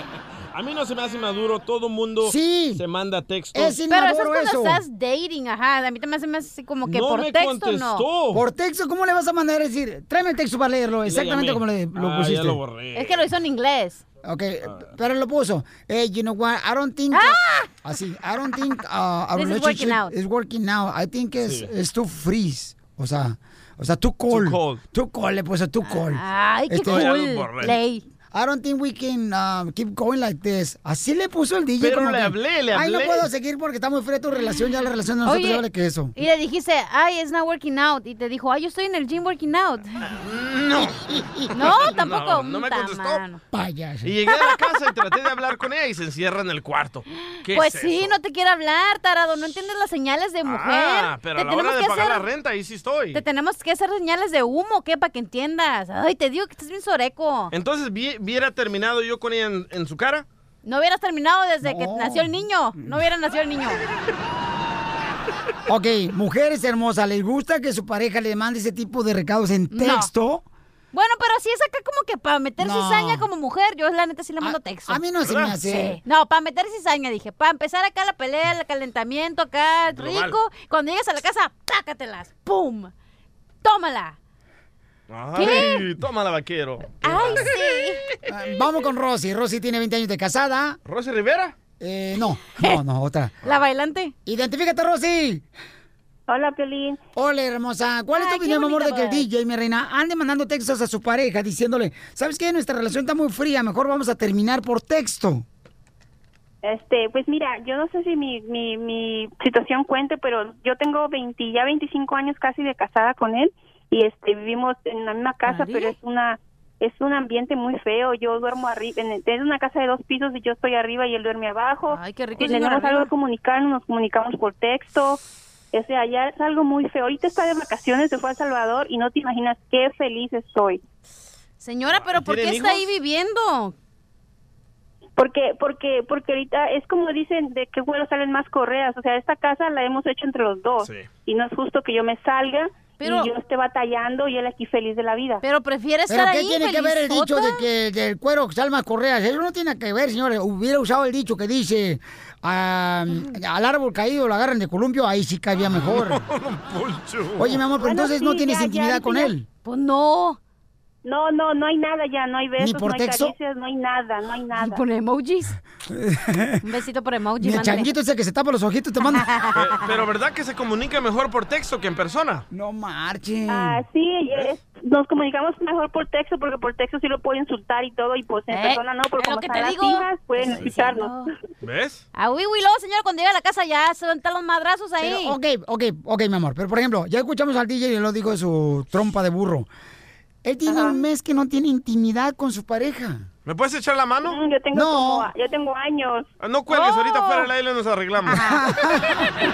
A mí no se me hace maduro, todo mundo se manda textos. Pero eso es cuando estás dating, ajá. A mí también se me hace así como que No por me texto no. Oh. contestó. Por texto, ¿cómo le vas a mandar a decir? Tráeme el texto para leerlo, exactamente llamé. como le, lo Ah, ya pusiste. lo borré. Es que lo hizo en inglés. Ok, pero lo puso. Hey, you know what? I don't think. uh, Así, I don't think uh, our ¡Ah! This is relationship working out. is working out. I think it's, Sí. it's too freeze. O sea, o sea, too cold. Too cold. Too cold, le puse too cold. Ay, qué Este, cool. Play. I don't think we can uh, keep going like this. Así le puso el DJ. Pero como le que, hablé, le Ay, no hablé". puedo seguir porque está muy fría tu relación. Ya la relación de nosotros Oye, ya vale que eso. Y le dijiste, ay, it's not working out. Y te dijo, ay, yo estoy en el gym working out. No. No, tampoco. No, no me Ta contestó. mano. Y llegué a la casa y traté de hablar con ella y se encierra en el cuarto. ¿Qué Pues es sí, eso? no te quiere hablar, tarado. No entiendes las señales de mujer. Ah, pero te a la hora de pagar la renta, ahí sí estoy. Te tenemos que hacer señales de humo, ¿qué? Para que entiendas. Ay, te digo que estás bien soreco. Entonces, ¿vi- ¿viera terminado yo con ella en, en su cara? No hubieras terminado desde que nació el niño. No hubiera nacido el niño. Ok, mujeres hermosas, ¿les gusta que su pareja le mande ese tipo de recados en texto? Bueno, pero si es acá como que para meter No. Ah, cizaña como mujer, yo la neta sí le mando texto. a mí no se me ¿Verdad? hace. Sí. No, para meter cizaña, dije. Para empezar acá la pelea, el calentamiento acá, Global. rico. Cuando llegues a la casa, tácatelas. ¡Pum! ¡Tómala! Ay, tómala, vaquero. ¡Ay, sí! Ah, Vamos con Rosy. Rosy tiene 20 años de casada. ¿Rosy Rivera? Eh, no, no, no, otra. La bailante. Identifícate, Rosy. Hola, Piolín. Hola, hermosa. ¿Cuál es Ay, tu qué opinión, mi amor, de bonita que el voz. DJ, mi reina, ande mandando textos a su pareja diciéndole, ¿sabes qué? Nuestra relación está muy fría, mejor vamos a terminar por texto. Este, pues mira, yo no sé si mi, mi, mi situación cuente, pero yo tengo 20, ya 25 años casi de casada con él y este vivimos en la misma casa, pero es una es un ambiente muy feo. Yo duermo arriba, en, es una casa de dos pisos y yo estoy arriba y él duerme abajo. Ay, qué rico Si señor, tenemos arriba. algo que comunicarnos, nos comunicamos por texto. O sea, ya es algo muy feo. Ahorita está de vacaciones, se fue a El Salvador y no te imaginas qué feliz estoy. Ah, Señora, pero ¿por qué ¿tienen está ahí hijos? viviendo? Porque, porque, porque ahorita es como dicen de qué vuelo salen más correas. O sea, esta casa la hemos hecho entre los dos y no es justo que yo me salga Pero- y yo esté batallando y él aquí feliz de la vida. Pero prefiere ¿Pero qué tiene que ver el dicho de que del cuero que salma correas? Eso no tiene que ver, señores. Hubiera usado el dicho que dice ah, al árbol caído lo agarran de columpio, ahí sí cabía mejor. Oye, mi amor, pero entonces no tienes intimidad con él. Pues no. No, no, no hay nada ya, no hay besos, por no hay texto? caricias, no hay nada, no hay nada. Por emojis. Un besito por emoji, Ni el mándale. changuito ese que se tapa los ojitos te manda. Pe- Pero ¿verdad que se comunica mejor por texto que en persona? No marchen. Ah, sí, es- nos comunicamos mejor por texto porque por texto sí lo puedo insultar y todo y pues en Eh, persona no, es porque lo como que te están las pues, digo. hijas pueden escucharnos. ¿Ves? Ah, uy, uy, luego, señor, cuando llega a la casa ya se van a estar los madrazos ahí. Pero, ok, ok, ok, mi amor. Pero por ejemplo, ya escuchamos al DJ y lo digo de su trompa de burro. Él tiene un mes que no tiene intimidad con su pareja. ¿Me puedes echar la mano? Mm, Yo tengo, No. como- yo tengo años. Ah, No cuelgues, No. ahorita fuera del aire nos arreglamos.